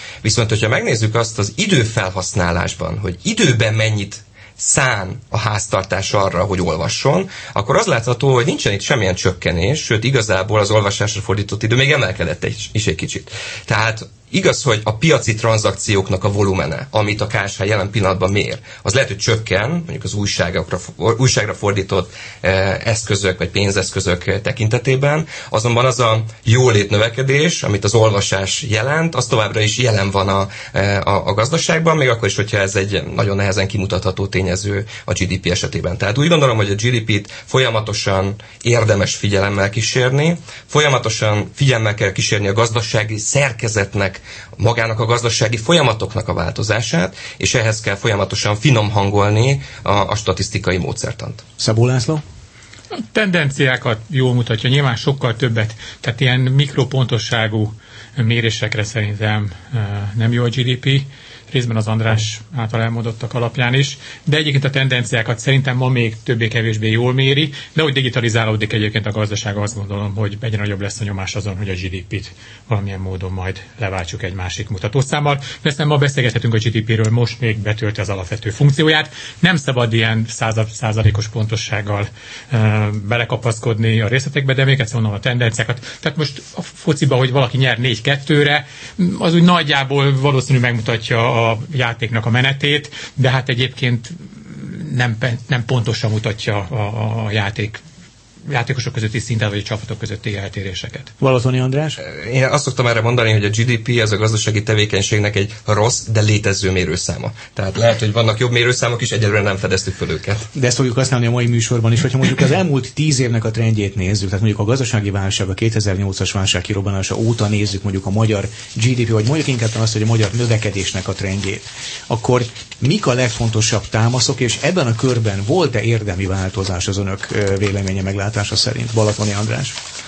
Viszont, hogyha megnézzük azt az időfelhasználásban, hogy időben mennyit szán a háztartás arra, hogy olvasson, akkor az látható, hogy nincsen itt semmilyen csökkenés, sőt igazából az olvasásra fordított idő még emelkedett is egy kicsit. Tehát Igaz, hogy a piaci tranzakcióknak a volumene, amit a KSH jelen pillanatban mér, az lehet, hogy csökken, mondjuk az újságokra, újságra fordított eh, eszközök vagy pénzeszközök tekintetében, azonban az a jólét növekedés, amit az olvasás jelent, az továbbra is jelen van a, eh, a, a gazdaságban, még akkor is, hogyha ez egy nagyon nehezen kimutatható tényező a GDP esetében. Tehát úgy gondolom, hogy a GDP-t folyamatosan érdemes figyelemmel kísérni, folyamatosan figyelemmel kell kísérni a gazdasági szerkezetnek magának a gazdasági folyamatoknak a változását, és ehhez kell folyamatosan finom hangolni a, a statisztikai módszertant. Szabó László? A tendenciákat jól mutatja, nyilván sokkal többet, tehát ilyen mikropontosságú mérésekre szerintem eh, nem jó a GDP, részben az András által elmondottak alapján is, de egyébként a tendenciákat szerintem ma még többé-kevésbé jól méri, de hogy digitalizálódik egyébként a gazdaság, azt gondolom, hogy egyre nagyobb lesz a nyomás azon, hogy a GDP-t valamilyen módon majd leváltsuk egy másik mutatószámmal. Persze ma beszélgethetünk a GDP-ről, most még betölti az alapvető funkcióját. Nem szabad ilyen század, százalékos pontossággal uh, belekapaszkodni a részletekbe, de még egyszer mondom a tendenciákat. Tehát most a fociba, hogy valaki nyer 4-2-re, az úgy nagyjából valószínű megmutatja a játéknak a menetét, de hát egyébként nem, nem pontosan mutatja a, a játék játékosok közötti szinten, vagy a csapatok közötti eltéréseket. Balatoni András? Én azt szoktam erre mondani, hogy a GDP az a gazdasági tevékenységnek egy rossz, de létező mérőszáma. Tehát lehet, hogy vannak jobb mérőszámok is, egyelőre nem fedeztük fel őket. De ezt fogjuk használni a mai műsorban is, hogyha mondjuk az elmúlt tíz évnek a trendjét nézzük, tehát mondjuk a gazdasági válság, a 2008-as válság kirobbanása óta nézzük mondjuk a magyar GDP, vagy mondjuk inkább azt, hogy a magyar növekedésnek a trendjét, akkor mik a legfontosabb támaszok, és ebben a körben volt-e érdemi változás az önök véleménye meglátása szerint? Balatoni András?